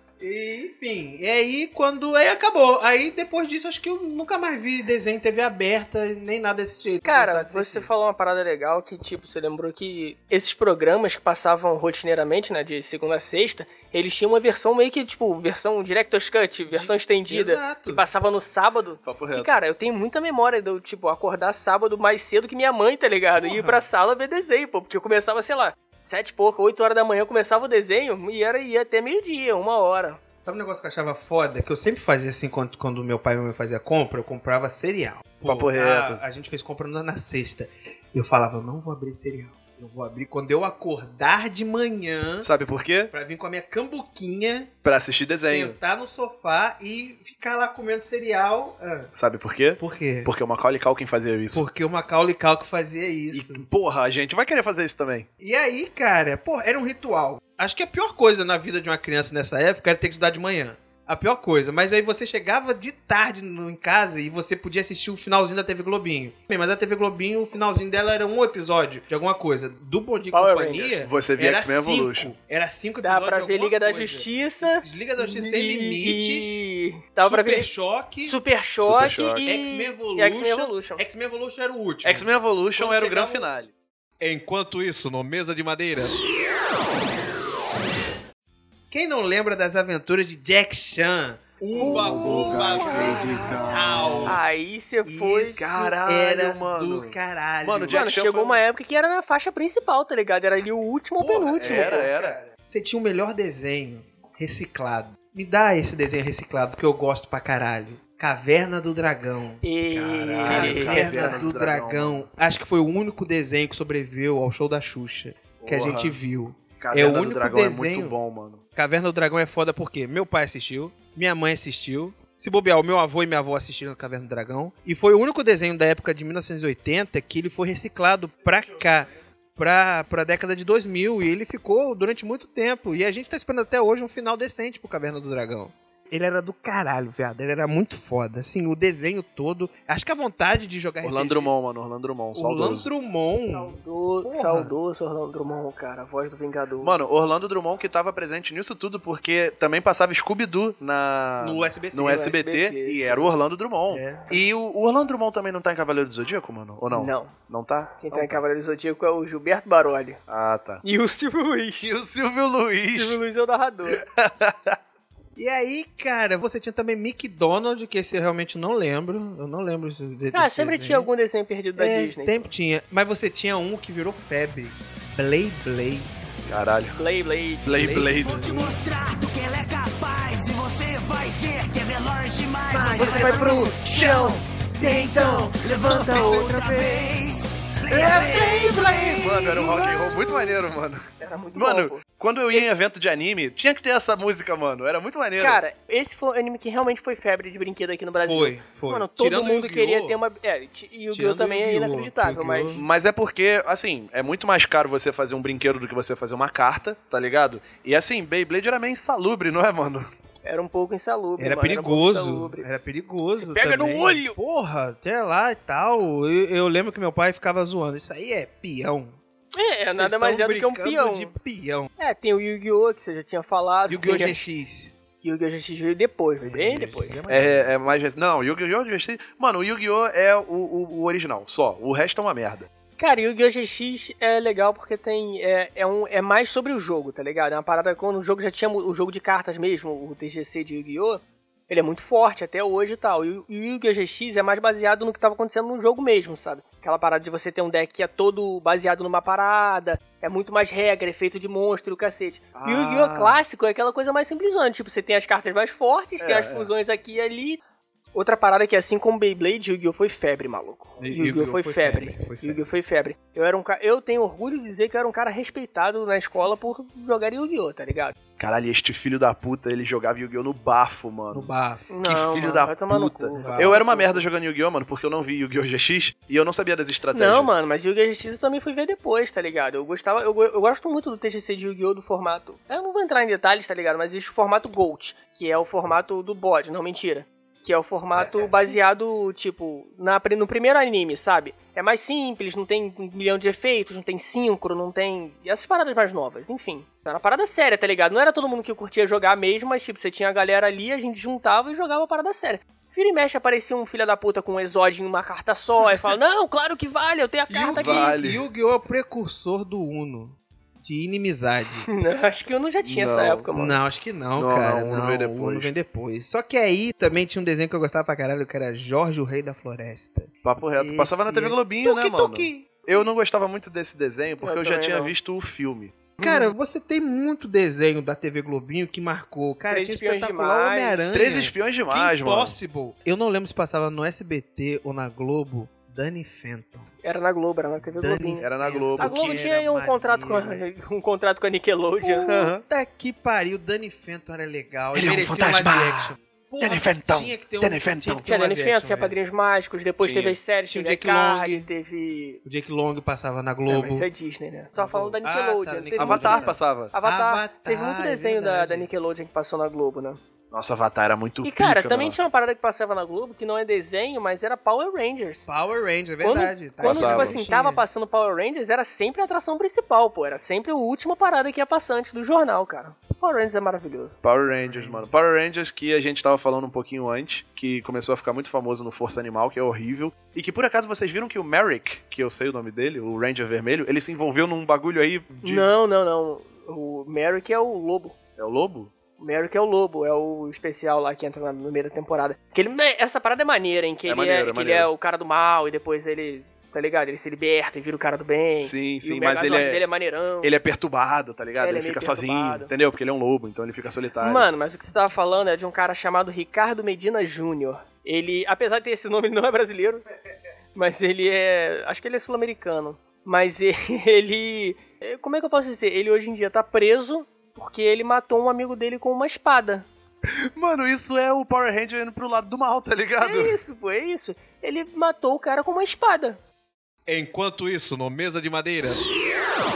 E, enfim, e aí quando. Aí acabou. Aí depois disso, acho que eu nunca mais vi desenho em TV aberta, nem nada desse jeito. Cara, você falou uma parada legal que, tipo, você lembrou que esses programas que passavam rotineiramente, né, de segunda a sexta, eles tinham uma versão meio que, tipo, versão Director's Cut, versão estendida, Exato. que passava no sábado. Papo Que, reto. cara, eu tenho muita memória de eu, tipo, acordar sábado mais cedo que minha mãe, tá ligado? E ir pra sala ver desenho, pô, porque eu começava, sei lá, sete e pouco, oito horas da manhã eu começava o desenho e era ia até meio-dia, uma hora. Sabe um negócio que eu achava foda? Que eu sempre fazia assim, quando, quando meu pai e minha mãe faziam compra, eu comprava cereal. Papo reto. A, a gente fez compra na, na sexta. Eu falava, não vou abrir cereal. Eu vou abrir quando eu acordar de manhã Sabe por quê? pra vir com a minha cambuquinha, Pra assistir desenho. sentar no sofá e ficar lá comendo cereal. Ah, Sabe por quê? por quê? Porque o Macaulay Culkin fazia isso. Porque o Macaulay Culkin fazia isso. E, porra, a gente vai querer fazer isso também. E aí, cara, pô, era um ritual. Acho que a pior coisa na vida de uma criança nessa época era ter que estudar de manhã. A pior coisa. Mas aí você chegava de tarde no- em casa e você podia assistir o finalzinho da TV Globinho. Bem, mas a TV Globinho, o finalzinho dela era um episódio de alguma coisa. Do Bom Dia e Power Companhia. Rangers. Você via É. Era X-Men Evolution. cinco. Era cinco Dá episódios pra de ver alguma Liga da coisa. Justiça. Liga da Justiça Sem Limites. E... Dá pra Super ver Choque. Super Choque, Choque. e X-Men e X-Men Evolution. Evolution. X-Men Evolution era o último. X-Men Evolution Tipo, Quando era o grande chegava finale. Enquanto isso, no Mesa de Madeira. Quem não lembra das aventuras de Jack Chan? Um Umba Bumba Vegetal. Aí você foi. Isso caralho, era mano. do caralho. Mano, Jack Mano, Chan chegou foi- uma época que era na faixa principal, tá ligado? Era ali o último ou Porra, penúltimo. era, pô. era. Você tinha o melhor desenho reciclado. Me dá esse desenho reciclado que eu gosto pra caralho. Caverna do Dragão. E... Caverna, Caralho, cara. do, Dragão. Dragão. Acho que foi o único desenho que sobreviveu ao show da Xuxa que a Porra. gente viu. É Caverna o do único Dragão é desenho- muito bom, mano. Caverna do Dragão é foda porque meu pai assistiu, minha mãe assistiu. Se bobear, o meu avô e minha avó assistiram Caverna do Dragão. E foi o único desenho da época de 1980 que ele foi reciclado pra cá, pra, pra década de 2000. E ele ficou durante muito tempo. E a gente tá esperando até hoje um final decente pro Caverna do Dragão. Ele era do caralho, viado. Ele era muito foda. Assim, o desenho todo. Acho que a vontade de jogar Orlando RPG. Drummond, mano. Orlando Drummond, É Orlando saudoso. Drummond. Saudo... Porra. Saudoso Orlando Drummond, cara. A voz do Vingador. Mano, Orlando Drummond que tava presente nisso tudo porque também passava Scooby-Doo na... No SBT. no SBT, SBT, e sim. era o Orlando Drummond. É. E o, o Orlando Drummond também não tá em Cavaleiro do Zodíaco, mano? Ou não? Não. Não tá? Quem Não tá em Cavaleiro do Zodíaco é o Gilberto Baroli. Ah, tá. E o Silvio Luiz. E o Silvio O Luiz. Silvio Luiz é o narrador. E aí, cara, você tinha também Mick Donald, que esse eu realmente não lembro. Eu não lembro de, de Ah, desse sempre desenho. tinha algum desenho perdido da é, Disney. Sempre tinha. Mas você tinha um que virou febre. Blade Blade. Caralho. Play, Blade. Blade Blade. Vou te mostrar do que ela é capaz e você vai ver que ela é longe demais. Mas você vai pro chão. Então, levanta outra vez. É Blade Blade. Mano, era um rock and roll muito maneiro, mano. Era muito Mano, bom, pô. Quando eu ia em evento de anime, tinha que ter essa música, mano. Era muito maneiro. Cara, esse foi um anime que realmente foi febre de brinquedo aqui no Brasil. Foi, foi. Mano, todo Tirando mundo Yu-Gi-Oh! queria ter uma. É, t- e o Yu-Gi-Oh! Tirando também é Yu-Gi-Oh! inacreditável, mas. Yu-Gi-Oh! Mas é porque, assim, é muito mais caro você fazer um brinquedo do que você fazer uma carta, tá ligado? E assim, Beyblade era meio insalubre, não é, mano? Era um pouco insalubre. Era mano, Era um pouco perigoso. insalubre. Era perigoso. Se pega no também. olho! Porra, até lá e tal. Eu, eu lembro que meu pai ficava zoando. Isso aí é peão. É, é, nada Vocês mais tão é do que um brincando peão. de peão. É, tem o Yu-Gi-Oh! que você já tinha falado. Yu-Gi-Oh! tem- GX. Yu-Gi-Oh! GX veio depois, bem é? depois. É, é mais. Não, Yu-Gi-Oh! GX. Mano, o Yu-Gi-Oh! é o, o- o original, só. O resto é uma merda. Cara, Yu-Gi-Oh! GX é legal porque tem. É, é, um, é mais sobre o jogo, tá ligado? É uma parada quando o jogo já tinha. mu- O jogo de cartas mesmo, o TGC de Yu-Gi-Oh! Ele é muito forte até hoje e tal. E o e o Yu-Gi-Oh! GX é mais baseado no que tava acontecendo no jogo mesmo, sabe? Aquela parada de você ter um deck que é todo baseado numa parada, é muito mais regra, efeito de monstro, e o cacete. E o Ah, Yu-Gi-Oh! clássico é aquela coisa mais simplesona. Tipo, você tem as cartas mais fortes, tem É, as é. fusões aqui e ali. Outra parada é que, assim como Beyblade, Yu-Gi-Oh! foi febre, maluco. E- Yu-Gi-Oh! foi, febre. Foi febre. Yu-Gi-Oh! foi febre. Eu, era um ca... eu tenho orgulho de dizer que eu era um cara respeitado na escola por jogar Yu-Gi-Oh! tá ligado? Ah, Caralho, este filho da puta, ele jogava Yu-Gi-Oh! no bafo, mano. No bafo. Não, filho mano, da vai tomar no puta. cu, vai. bafo. Eu era uma merda jogando Yu-Gi-Oh! mano, porque eu não vi Yu-Gi-Oh! GX e eu não sabia das estratégias. Não, mano, mas Yu-Gi-Oh! Justiça eu também fui ver depois, tá ligado? Eu gostava, eu, go- eu gosto muito do TCC de Yu-Gi-Oh! do formato. Eu não vou entrar em detalhes, tá ligado? Mas existe o formato Gold, que é o formato do bode, não mentira. que é o formato baseado, tipo, na, pri- no primeiro anime, sabe? É mais simples, não tem um milhão de efeitos, não tem síncro, não tem. E essas paradas mais novas, enfim. Era uma parada séria, tá ligado? Não era todo mundo que curtia jogar mesmo, mas, tipo, você tinha a galera ali, a gente juntava e jogava a parada séria. Vira e mexe, aparecia um filho da puta com um exódio em uma carta só, e fala, não, claro que vale, eu tenho a carta aqui. Vale. Yu-Gi-Oh! é o precursor do Uno. De inimizade. Não, acho que eu não já tinha essa Não, época, mano. Não, acho que não, assim? Não, cara. Não, não, o Uno vem o depois. Uno vem depois. Só que aí também tinha um desenho que eu gostava pra caralho, que era Jorge o Rei da Floresta. Papo reto. Esse Passava na TV é- Globinho, né, mano? tuki. Eu não gostava muito desse desenho porque Eu eu, já também tinha não. visto o filme. Hum. Cara, você tem muito desenho da TV Globinho que marcou. Cara, Três tinha Espiões espetacular Demais. Homem-Aranha. Três espiões demais, mano. Impossible. Eu não lembro se passava no SBT ou na Globo. Dani Fenton. Era na Globo, era na TV Dani Globinho. Era na Fenton, Globo. A Globo que tinha era aí um contrato, com maneiro. a, um contrato com a Nickelodeon. Puta que pariu, Dani Fenton era legal. Ele Ele, é um merecia fantasma. live action. Porra, Danny Fenton. Tinha que ter um, Danny Fenton. Tinha, que ter Tinha um Lenny live Fenton, action, tinha velho. Padrinhos Mágicos, depois Tinha. teve as séries, Tinha o teve a Jack Long. Carrie, teve... O Jake Long passava na Não, Globo. mas isso é Disney, né? Tava falando da Ah, tá, Nickelodeon. da teve- Nickelodeon. Avatar passava. Avatar. Avatar, tá- Teve muito é desenho da, verdade. da Nickelodeon que passou na Globo, né? Nossa, Avatar era muito e, cara, pica, também mano. tinha uma parada que passava na Globo que não é desenho, mas era Power Rangers. Power Ranger, é Quando- verdade. Quando, tipo Passava. assim, tava passando Power Rangers, era sempre a atração principal, pô. Era sempre a última parada que ia passar antes do jornal, cara. Power Rangers é maravilhoso. Power Rangers, mano. Power Rangers que a gente tava falando um pouquinho antes, que começou a ficar muito famoso no Força Animal, que é horrível. E que por acaso vocês viram que o Merrick, que eu sei o nome dele, o Ranger Vermelho, ele se envolveu num bagulho aí de. Não, não, não. O Merrick é o lobo. É o lobo? O Merrick é o lobo, é o especial lá que entra na primeira temporada. Que ele, essa parada é maneira, hein? Que, É ele, maneiro, é é, que ele maneiro. é o cara do mal e depois ele, tá ligado? Ele se liberta e vira o cara do bem. Sim, E sim, o mas ele Megazord é, dele é maneirão. ele é perturbado, tá ligado? É, Ele, ele é meio fica sozinho, perturbado. entendeu? Porque ele é um lobo, então ele fica solitário. Mano, mas o que você tava falando é de um cara chamado Ricardo Medina Júnior. Ele, apesar de ter esse nome, ele não é brasileiro. Mas ele é. Acho que ele é sul-americano. Mas e- ele. eh, Como é que eu posso dizer? Ele hoje em dia tá preso porque ele matou um amigo dele com uma espada. Mano, isso é o Power Ranger indo pro lado do mal, tá ligado? É isso, pô, é isso. Ele matou o cara com uma espada. Enquanto isso, no Mesa de Madeira.